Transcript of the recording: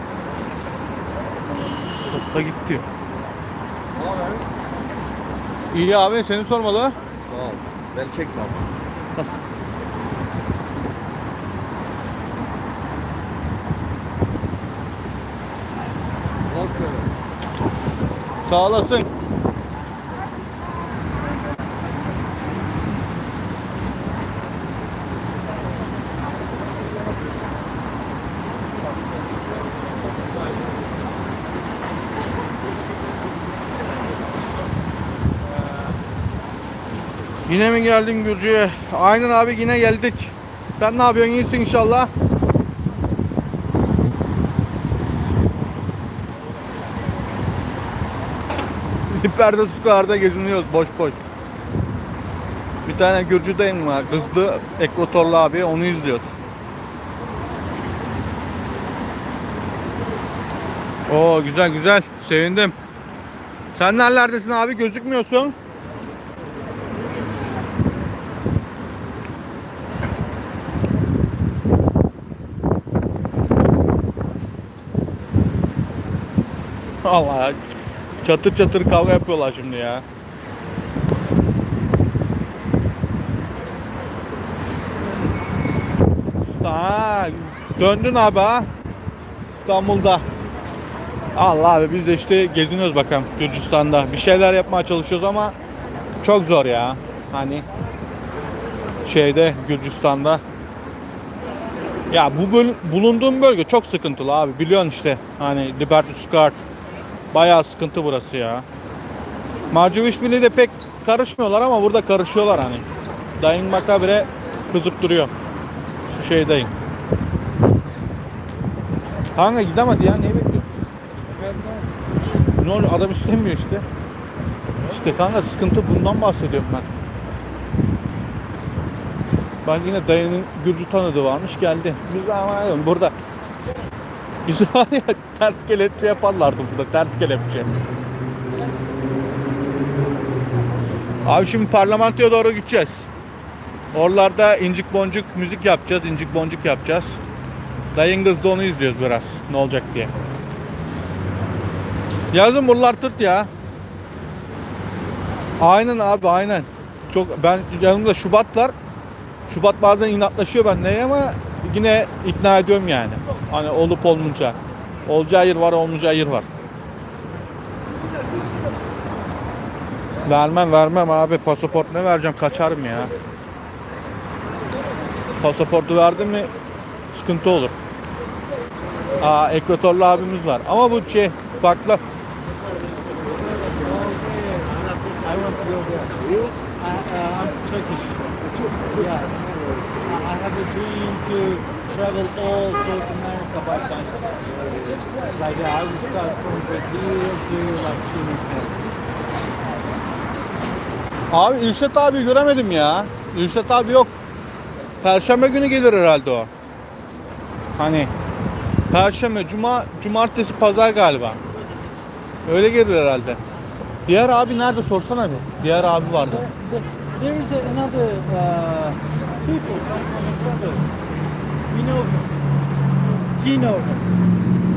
Topla gitti. İyi abi seni sormalı. Sağ ol. Ben çekmem. Sağ olasın. Yine mi geldin Gürcü'ye? Aynen abi yine geldik. Sen ne yapıyorsun? İyisin inşallah. Perde Square'da geziniyoruz boş boş. Bir tane Gürcü dayım var. Kızdı Ekvatorlu abi onu izliyoruz. Oo güzel güzel. Sevindim. Sen nerelerdesin abi? Gözükmüyorsun. Allah çatır çatır kavga yapıyorlar şimdi ya. Ha, döndün abi ha. İstanbul'da. Allah abi biz de işte geziniyoruz bakalım Gürcistan'da. Bir şeyler yapmaya çalışıyoruz ama çok zor ya. Hani şeyde Gürcistan'da. Ya bu bulunduğum bölge çok sıkıntılı abi. Biliyorsun işte hani Liberty Square bayağı sıkıntı burası ya. Marcuvishvili de pek karışmıyorlar ama burada karışıyorlar hani. Dayın makabire kızıp duruyor. Şu şeydeyim. Kanka gidemedi ya niye bekliyorsun? Ne oluyor adam istemiyor işte. İşte kanka sıkıntı bundan bahsediyorum ben. Bak yine dayının Gürcü tanıdığı varmış geldi. Biz ama burada biz var ya ters kelepçe yaparlardı burada ters kelepçe. Abi şimdi parlamentoya doğru gideceğiz. Oralarda incik boncuk müzik yapacağız, incik boncuk yapacağız. Dayın kız da onu izliyoruz biraz. Ne olacak diye. Yazın buralar tırt ya. Aynen abi aynen. Çok ben yanımda Şubat var. Şubat bazen inatlaşıyor benimle ama yine ikna ediyorum yani. Hani olup olmayınca. Olacağı yer var, olmayacağı yer var. Vermem vermem abi. Pasaport ne vereceğim? Kaçarım ya. Pasaportu verdim mi sıkıntı olur. Aa Ekvatorlu abimiz var. Ama bu şey farklı. I want to go there. You? I, uh, I'm Turkish. Yeah. I have a dream to travel all South America by bicycle. Like I will start from Brazil to like Chile. Abi İrşat abi göremedim ya. İrşat abi yok. Perşembe günü gelir herhalde o. Hani Perşembe, Cuma, Cumartesi, Pazar galiba. Öyle gelir herhalde. Diğer abi nerede sorsana bir. Diğer abi vardı. There is another uh, people come from Ecuador. We know him. He know him.